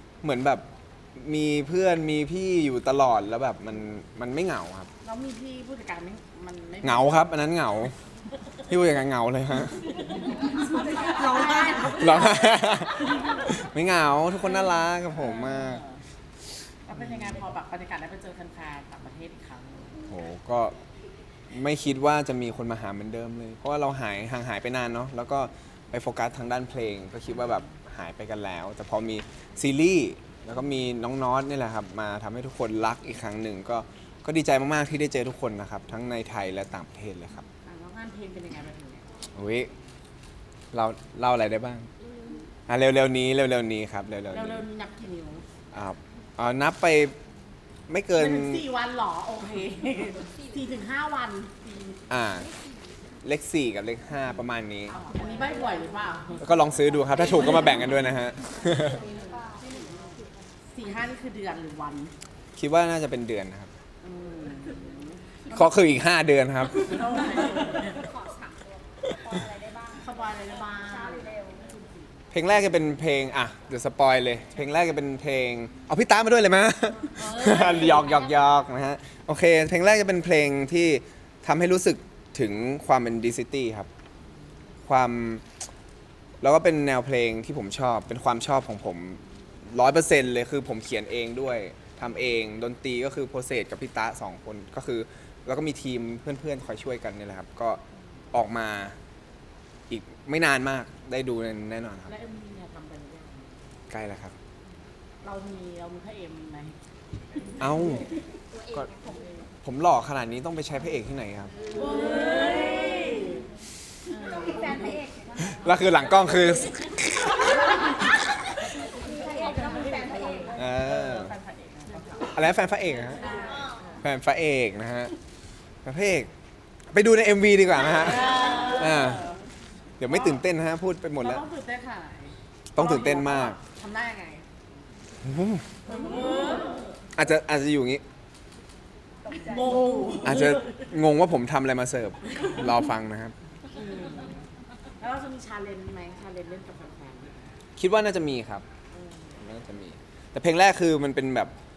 เหมือนแบบมีเพื่อนมีพี่อยู่ตลอดแล้วแบบมันมันไม่เหงาครับ แล้วมีพี่ผู้จัดการไหม่มันไม่เหงาครับ อันนั้นเหงาพี่พูดอย่างนั้นเหงาเลยฮะร้องไห้ร้องไห้ไม่เหงาทุกคนน่ารักกับผมมาก แล้วเป็นยังไงพอแบบบรรยากาศได้ไปเจอแฟนๆต่างประเทศอีกครั้ง โหก็ ไม่คิดว่าจะมีคนมาหาเหมือนเดิมเลย เพราะว่าเราหายห่างหายไปนานเนาะแล้วก็ไปโฟกัสทางด้านเพลง ก็คิดว่าแบบหายไปกันแล้ว แต่พอมีซีรีส์แล้วก็มีน้องนอตนี่แหละครับมาทำให้ทุกคนรักอีกครั้งหนึ่งก็ก็ดีใจมากๆที่ได้เจอทุกคนนะครับ ทั้งในไทยและต่างประเทศเลยครับอะแล้วงานเพลงเป็นยังไงไปถึงเนี่ยอุ้ยเราเล่าอะไรได้บ้างอะเร็วๆนี้เร็วๆนี้ครับเร็วๆเร็นี้วๆนี้นับกี่นิ้วอ่าอ่านับไป ไม่เกินไม่ถึงสี่วันเหรอ โอเคสี่ถึงห้าวันสี่อ่า เลขสี่กับเลขห้าประมาณนี้อ๋ออันนี้ใบหวยหรือเปล่าแล้วก็ลองซื้อดูครับ ถ้าถูกก็มาแบ่งกันด้วยนะฮะ สี่ห้านี่คือเดือนหรือวันคิดว่าน่าจะเป็นเดือนนะครับอืมก็คืออีก 5 เดือนครับสปอยอะไรได้บ้างเเพลงแรกจะเป็นเพลงอะเดี๋ยวสปอยเลย เพลงแรกจะเป็นเพลงเอาพี่ตามาด้วยเลยมะ หยอกหยอกหยอกนะฮะโอเค เพลงแรกจะเป็นเพลงที่ทำให้รู้สึกถึงความเป็นดิซิตี้ครับ ความแล้วก็เป็นแนวเพลงที่ผมชอบ เป็นความชอบของผมร้อยเปอร์เซ็นต์เลยคือผมเขียนเองด้วยทำเองดนตรีก็คือโปรเซสกับพี่ตะสองคนก็คือ แล้วก็มีทีมเพื่อนๆคอยช่วยกันเนี่ยแหละครับ ก็ออกมา อีกไม่นานมากได้ดูแน่นอนครับ แล้วเอ็มวีเนี่ยทำเป็นยังใกล้แล้วครับ เรามีเรามีพระเอ็มไหมเอ้าก็ผมหล่อขนาดนี้ต้องไปใช้พระเอกที่ไหนครับแฟนพระเอกแล้วคือหลังกล้องคือ พระเอกต้องเป็นแฟนพระเอกเออ แฟนพระเอกนะอะไรนะแฟนพระเอกนะฮะ แฟนพระเอกนะฮะแฟนพระเอก ไปดูใน MV ดีกว่านะฮะ อ่า เดี๋ยวไม่ตื่นเต้นนะฮะพูดไปหมดเราแล้ว ต้องตื่นเต้นขนาดไหนต้องตื่นเต้นมาก ทำได้ยังไงอาจจะอาจจะอยู่อย่างนี้ โมอาจจะงงว่าผมทำอะไรมาเสิร์ฟรอฟังนะครับ แล้วเราจะมีชาเลนจ์ไหมชาเลนจ์เล่นกับแฟนคิดว่าน่าจะมีครับ น่าจะมี แต่เพลงแรกคือมันเป็นแบบ